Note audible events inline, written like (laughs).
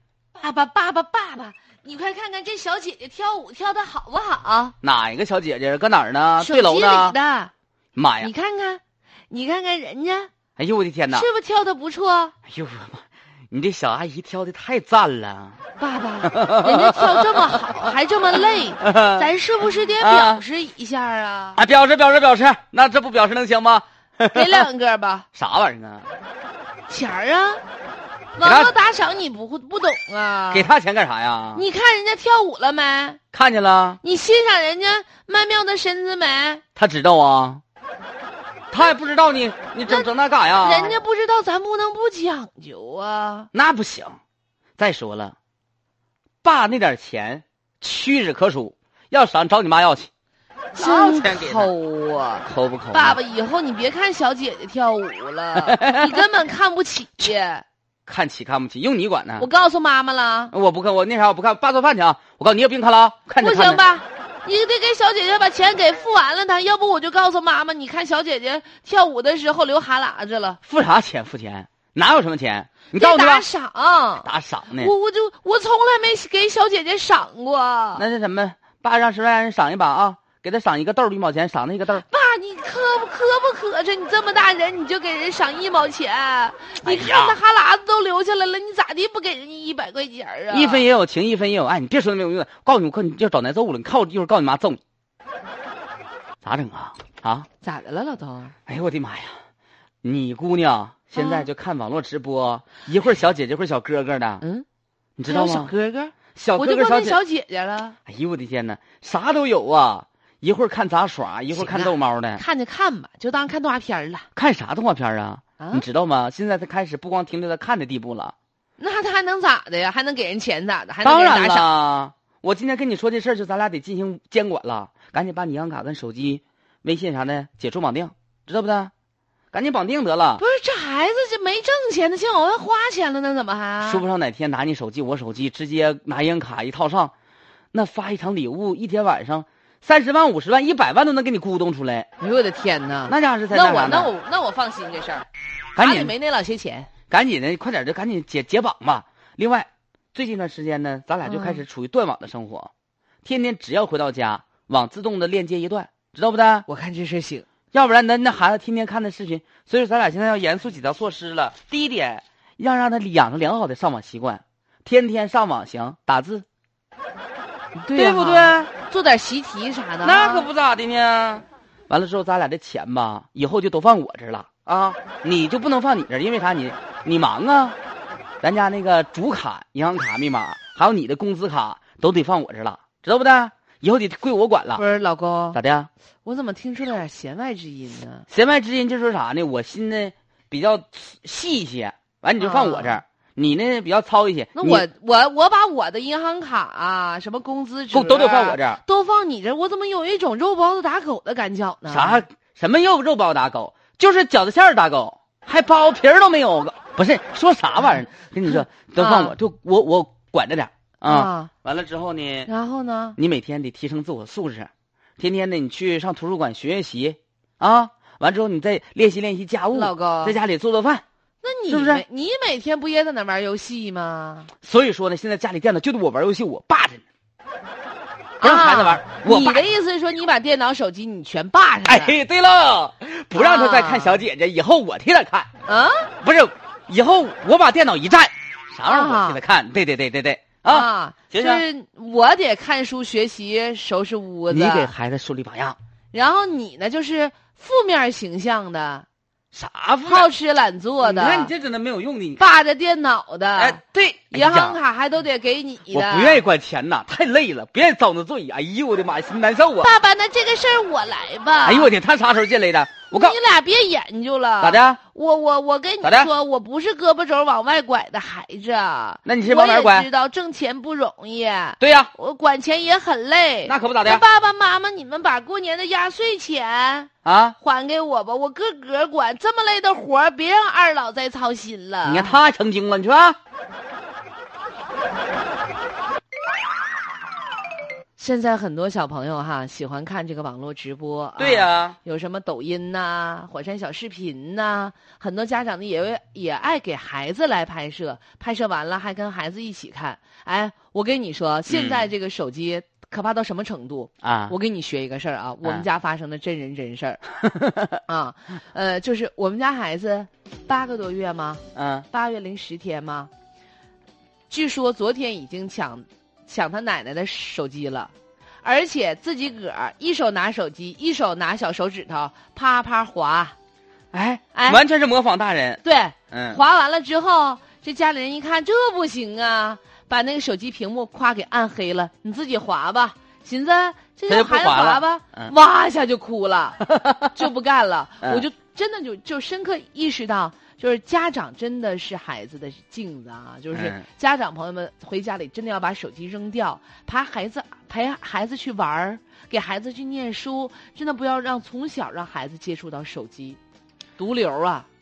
爸爸，爸爸，爸爸，你快看看这小姐姐跳舞跳的好不好？哪一个小姐姐？搁哪儿呢？手啊对机楼里呢？哎的，妈呀你！看看，你看看人家哎呦我的天哪！是不是跳的不错？哎呦我的妈！你这小阿姨跳的太赞了。爸爸，人家跳这么好，还这么 (laughs) 累，咱是不是得表示一下啊？啊，表示表示表示，那这不表示能行吗？给两个吧， (laughs) 啥玩意儿啊？钱儿啊！网络打赏你不会不懂啊？给他钱干啥呀？你看人家跳舞了没？看见了，你欣赏人家曼妙的身姿没？他知道啊。他也不知道你，你整那整那干啥呀？人家不知道，咱不能不讲究啊！那不行。再说了，爸那点钱屈指可数，要赏找你妈要去，拿真钱给他抠啊！抠不抠？爸爸，，以后你别看小姐姐跳舞 (laughs) 了，你根本看不起。看起看不起，用你管呢我？告诉妈妈了，我不看，我那啥，我不看。爸做饭去啊！我告诉你，你有病看了啊，看着不看着行？吧？你得给小姐姐把钱给付完了她，要不我就告诉妈妈，你看小姐姐跳舞的时候流哈喇子了，付啥钱？付钱？哪有什么钱？你你告诉他打，赏。打赏呢？我我就我从来没给小姐姐赏过，那那什么，爸让十万让人赏一把啊，给他赏一个豆儿一毛钱，赏他一个豆儿。爸，你磕不磕不磕碜？你这么大人，你就给人赏一毛钱？你哎看呀她哈喇子都流下来了，你咋地不给人家一百块钱儿啊？一分也有情，一分也有爱。你别说那没有用的，告诉你，我告诉你要找难揍了，你看我一会儿告诉你妈揍你，咋整啊？啊！咋的了，老头？哎呦我的妈呀！你姑娘现嗯在就看网络直播，一会儿小姐姐，一会儿小哥哥的，嗯，你知道还有小吗？哥哥，小我哥就哥不小问姐，小姐姐了，哎呦我的天哪，啥都有啊！一会儿看杂耍，一会儿看行啊逗猫的，看就看吧，就当看动画片儿了看啥动画片啊？啊你。知道吗？现在他开始不光停留在看的地步了。那他还能咋的呀？还能给人钱咋的？还能当给人然打赏？啦，我今天跟你说这事儿，就咱俩得进行监管了。赶紧把你银行卡跟手机、微信啥的解除绑定，知道不得？赶紧绑定得了不，是这孩子这没挣钱呢，净往外花钱了呢，怎么还？说不上哪天拿你手机、我手机，直接拿银行卡一套上，那发一场礼物，一天晚上三十万、五十万、一百万都能给你咕咚出来，哎呦我的天哪！那家伙是才那干我啥呢那我那我放心这事儿，赶哪里紧没那老些钱。赶紧的，快点的，赶紧解解绑吧。另外，最近一段时间呢，咱俩就开始处于断网的生活，天天只要回到家，网自动的链接一断，知道不得？我看这事行，要不然那那孩子天天看的视频，所以说咱俩现在要严肃几条措施了。第一点，要让他养成良好的上网习惯，天天上网行，打字，对不不对？对？做点习题啥的啊。那可不咋的呢。完了之后，咱俩这钱吧，以后就都放我这儿了啊，你就不能放你这儿，因为啥？你你忙啊，咱家那个主卡、银行卡密码，还有你的工资卡，都得放我这儿了，知道不得？以后得归我管了不，是老公，咋的？啊我怎么听出了点弦外之音呢？弦外之音就是说啥呢？我心呢比较细一些，完你就放我这儿，你呢比较糙一些，那你我我我把我的银行卡啊，什么工资都都得放我这儿。都放你这儿，我怎么有一种肉包子打狗的感觉呢？啥什么肉肉包打狗，就是饺子馅儿打狗，还包皮儿都没有。不是说啥玩意儿？跟 (laughs) 你说，都放我，啊就我我管着点儿啊。啊？完了之后呢，然后呢？你每天得提升自我素质，天天的你去上图书馆学学习啊。完之后你再练习练习家务，老公在家里做做饭。那你是不是每你每天不也在那玩游戏吗？所以说呢，现在家里电脑就得我玩游戏，我霸着呢，不让孩子玩，啊我你霸的意啊思是说你把电脑、手机你全霸上了？哎，对了，不让他再看小姐姐，以后我替他看。啊不是，以后我把电脑一占，啥玩意儿啊我替他看？对对对对对啊！就行是我得看书学习，收拾屋子。你给孩子树立榜样，然后你呢，就是负面形象的，啥副好吃懒做你看你的，这整的没有用的，你看霸着电脑的，哎对，哎银呀行卡还都得给你的。我不愿意管钱呐，太累了，不愿意遭那罪。哎呦我的妈，心难受啊！爸爸，那这个事儿我来吧。哎呦我天，他啥时候进来的？我告你俩别研究了。咋？的？我我我跟你咋的说，我不是胳膊肘往外拐的孩子。那你是往哪儿拐我也知道挣钱不容易，对呀、我管钱也很累。那可不咋的那呀爸爸妈妈，你们把过年的压岁钱啊！还给我吧，我个个管。这么累的活儿，别让二老再操心了。你看他还成精了，啊你说、啊？现在很多小朋友哈喜欢看这个网络直播、啊，对呀、有什么抖音呐、火山小视频呐、很多家长呢也嗯为也爱给孩子来拍摄，拍摄完了还跟孩子一起看。哎，我跟你说，现在这个手机可怕到什么程度？嗯啊，我给你学一个事儿啊，我啊们家发生的真人真 (laughs) 事儿啊，呃，就是我们家孩子八个多月吗？嗯八月零十天吗？据说昨天已经抢抢他奶奶的手机了，而且自己个儿一手拿手机，一手拿小手指头啪啪划，哎哎，完全是模仿大人，对，嗯，划完了之后，这家里人一看这不行啊，把那个手机屏幕夸给暗黑了，你自己划吧。寻思他这就让不孩子划了划吧嗯，哇一下就 (laughs) 哭了，就不干了。嗯我就真的就就深刻意识到，就是家长真的是孩子的镜子啊，就是嗯家长朋友们回家里真的要把手机扔掉，陪孩子陪孩子去玩儿，给孩子去念书，真的不要让从小让孩子接触到手机，毒瘤啊